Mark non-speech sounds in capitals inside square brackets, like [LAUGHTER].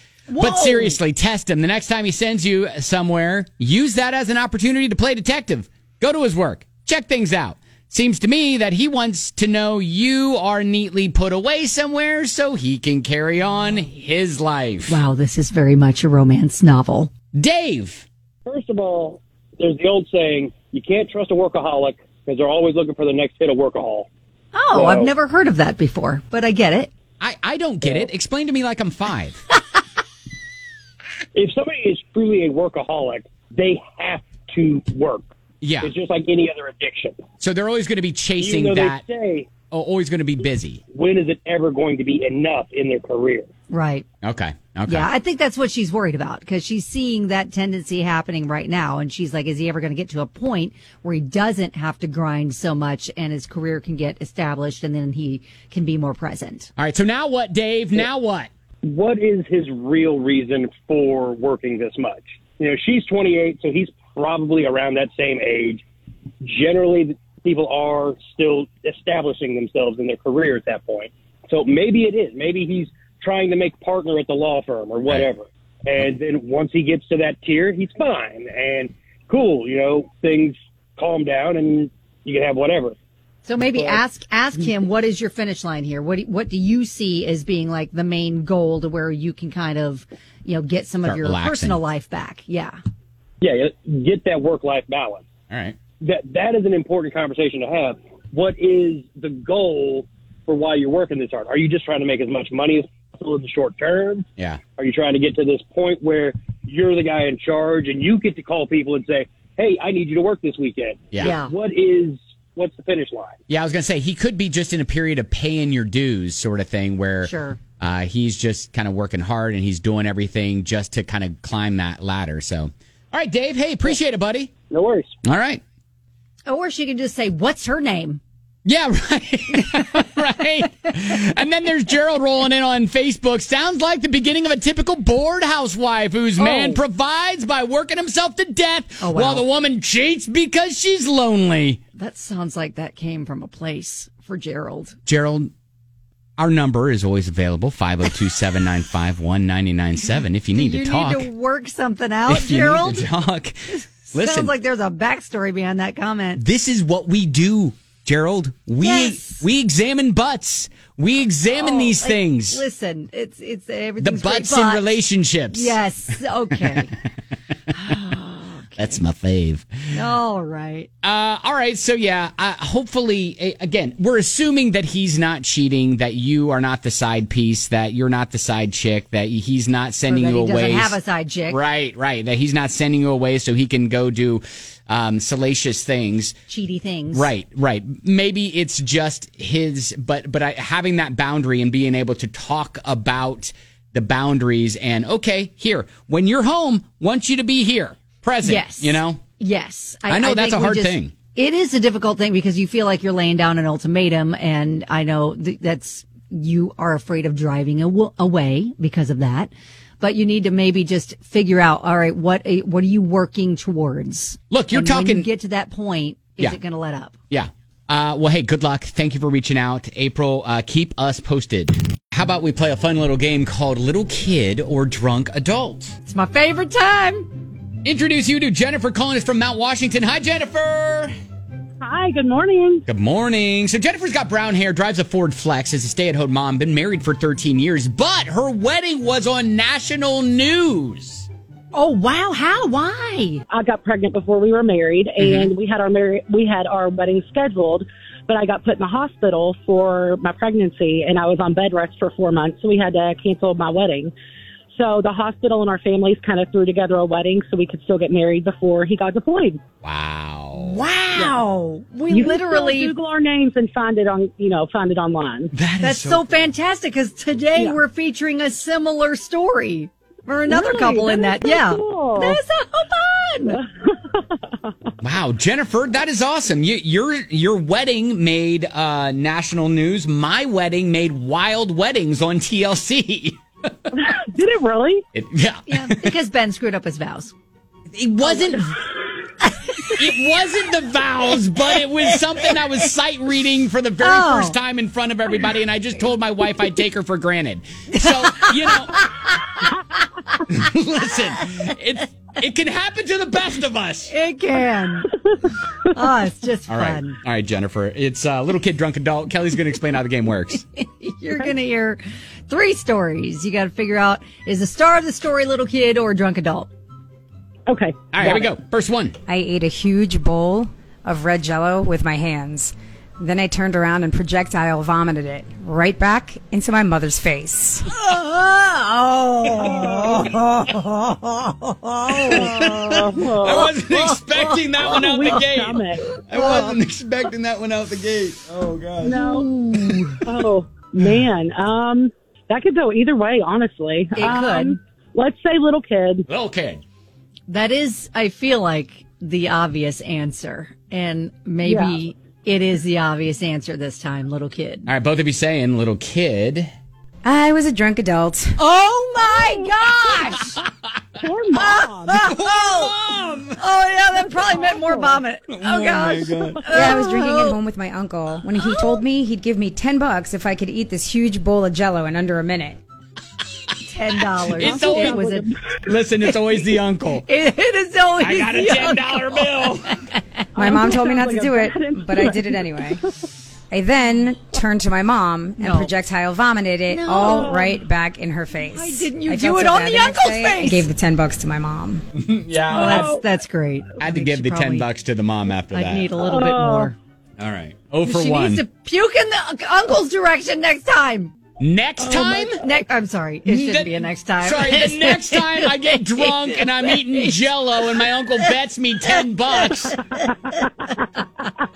Whoa. But seriously, test him. The next time he sends you somewhere, use that as an opportunity to play detective. Go to his work, check things out. Seems to me that he wants to know you are neatly put away somewhere so he can carry on his life. Wow, this is very much a romance novel. Dave. First of all, there's the old saying you can't trust a workaholic because they're always looking for the next hit of workahol. Oh, I've never heard of that before, but I get it. I, I don't get it. Explain to me like [LAUGHS] I'm five. If somebody is truly a workaholic, they have to work. Yeah. It's just like any other addiction. So they're always going to be chasing Even though that, they say, oh, always going to be busy. when is it ever going to be enough in their career? Right. Okay. Okay. Yeah, I think that's what she's worried about because she's seeing that tendency happening right now. And she's like, is he ever going to get to a point where he doesn't have to grind so much and his career can get established and then he can be more present? All right. So now what, Dave? Now what? What is his real reason for working this much? You know, she's 28, so he's probably around that same age. Generally, people are still establishing themselves in their career at that point. So maybe it is. Maybe he's trying to make partner at the law firm or whatever. And then once he gets to that tier, he's fine and cool. You know, things calm down and you can have whatever. So maybe ask ask him what is your finish line here? What do, what do you see as being like the main goal to where you can kind of, you know, get some of Start your relaxing. personal life back? Yeah. Yeah, get that work life balance. All right. that that is an important conversation to have. What is the goal for why you're working this hard? Are you just trying to make as much money as possible in the short term? Yeah. Are you trying to get to this point where you're the guy in charge and you get to call people and say, "Hey, I need you to work this weekend." Yeah. Yeah. What is what's the finish line? Yeah, I was gonna say he could be just in a period of paying your dues sort of thing, where Sure. uh, he's just kind of working hard and he's doing everything just to kind of climb that ladder. So, all right, Dave. Hey, appreciate it, buddy. No worries. All right. Or she can just say, what's her name? Yeah, [LAUGHS] right. right. And then there's Gerald rolling in on Facebook. Sounds like the beginning of a typical board housewife whose man Oh. provides by working himself to death Oh, wow. while the woman cheats because she's lonely. That sounds like that came from a place for Gerald. Gerald, our number is always available 502 795 1997 if you need you to talk. [LAUGHS] need to work something out, if you Gerald. need to [LAUGHS] talk. [LAUGHS] Listen, Sounds like there's a backstory behind that comment. this is what we do, Gerald. We Yes. we examine butts. We examine these Like, things. Oh, Listen, it's it's the everything. butts in relationships. Yes. [LAUGHS] Okay. That's my fave. All right. Uh, all right. So, yeah, uh, hopefully, a- again, we're assuming that he's not cheating, that you are not the side piece, that you're not the side chick, that he's not sending that you he doesn't away. have a side chick. Right, right. That he's not sending you away so he can go do um, salacious things. Cheaty things. Right, right. Maybe it's just his, but but I, having that boundary and being able to talk about the boundaries and okay, here when you're home, want you to be here, present. Yes. you know. Yes. I know that's think a we hard thing. It is a difficult thing because you feel like you're laying down an ultimatum, and I know th- that's you are afraid of driving aw- away because of that. But you need to maybe just figure out, all right, what a, what are you working towards? Look, you're And when you talking- get to that point, is Yeah. it going to let up? Yeah. Uh, well, hey, good luck. Thank you for reaching out, April. Uh, keep us posted. How about we play a fun little game called Little Kid or Drunk Adult? It's my favorite time. Introduce you to Jennifer calling us from Mount Washington. Hi, Jennifer. Hi, good morning. Good morning. So Jennifer's got brown hair, drives a Ford Flex, is a stay-at-home mom, been married for 13 years, but her wedding was on national news. Oh wow! How? Why? I got pregnant before we were married, and mm-hmm. we had our mar- we had our wedding scheduled, but I got put in the hospital for my pregnancy, and I was on bed rest for four months, so we had to cancel my wedding. So the hospital and our families kind of threw together a wedding so we could still get married before he got deployed. Wow. Wow. Yeah. We you literally Google our names and find it on, you know, find it online. That That's so, so fantastic because today yeah. we're featuring a similar story or another really? couple that in that. So yeah. Cool. That's so [LAUGHS] fun. wow, Jennifer, that is awesome. You, your your wedding made uh, national news. My wedding made wild weddings on [LAUGHS] TLC. [LAUGHS] Did it really? It, yeah. yeah. Because Ben screwed up his vows. It wasn't. [LAUGHS] it wasn't the vows, but it was something I was sight reading for the very oh. first time in front of everybody, and I just told my wife I'd take her for granted. So you know, [LAUGHS] listen, it it can happen to the best of us. It can. [LAUGHS] Oh, it's just All fun. [LAUGHS] Right. All right, Jennifer. It's uh, little kid, drunk adult. Kelly's going to explain how the game works. You're going to hear three stories. You got to figure out is the star of the story little kid or drunk adult. Okay. All right, here we go. First one. I ate a huge bowl of red jello with my hands. Then I turned around and projectile vomited it right back into my mother's face. I wasn't expecting that one out the gate. I wasn't expecting that one out the gate. Oh god. No. Oh man. Um, that could go either way. Honestly, Uh, it um, could. Let's say little kid. Little kid. That is, I feel like the obvious answer, and maybe. Yeah. It is the obvious answer this time, little kid. All right, both of you saying little kid. I was a drunk adult. Oh my gosh! Poor mom. Oh, [LAUGHS] oh, mom. oh yeah, that probably meant more vomit. Oh, oh gosh. Oh. God. Yeah, I was drinking at home with my uncle when he told me he'd give me ten bucks if I could eat this huge bowl of Jello in under a minute. Ten dollars. It's always, it was a, listen. It's always the uncle. [LAUGHS] it, it is always. I got a ten dollar bill. My mom told me not to do it, but I did [LAUGHS] it anyway. I then turned to my mom and no. projectile vomited it no. all right back in her face. Why didn't you I do it so on the uncle's the face? I gave the ten bucks to my mom. yeah, well, that's that's great. I had to I give the ten bucks to the mom after I'd that. I need a little oh. bit more. All right, oh for she one. She needs to puke in the uncle's direction next time. Next oh time? Ne- I'm sorry. It shouldn't the, be a next time. Mm-hmm. [LAUGHS] Sorry, the next time I get drunk and I'm eating jello and my uncle bets me 10 bucks.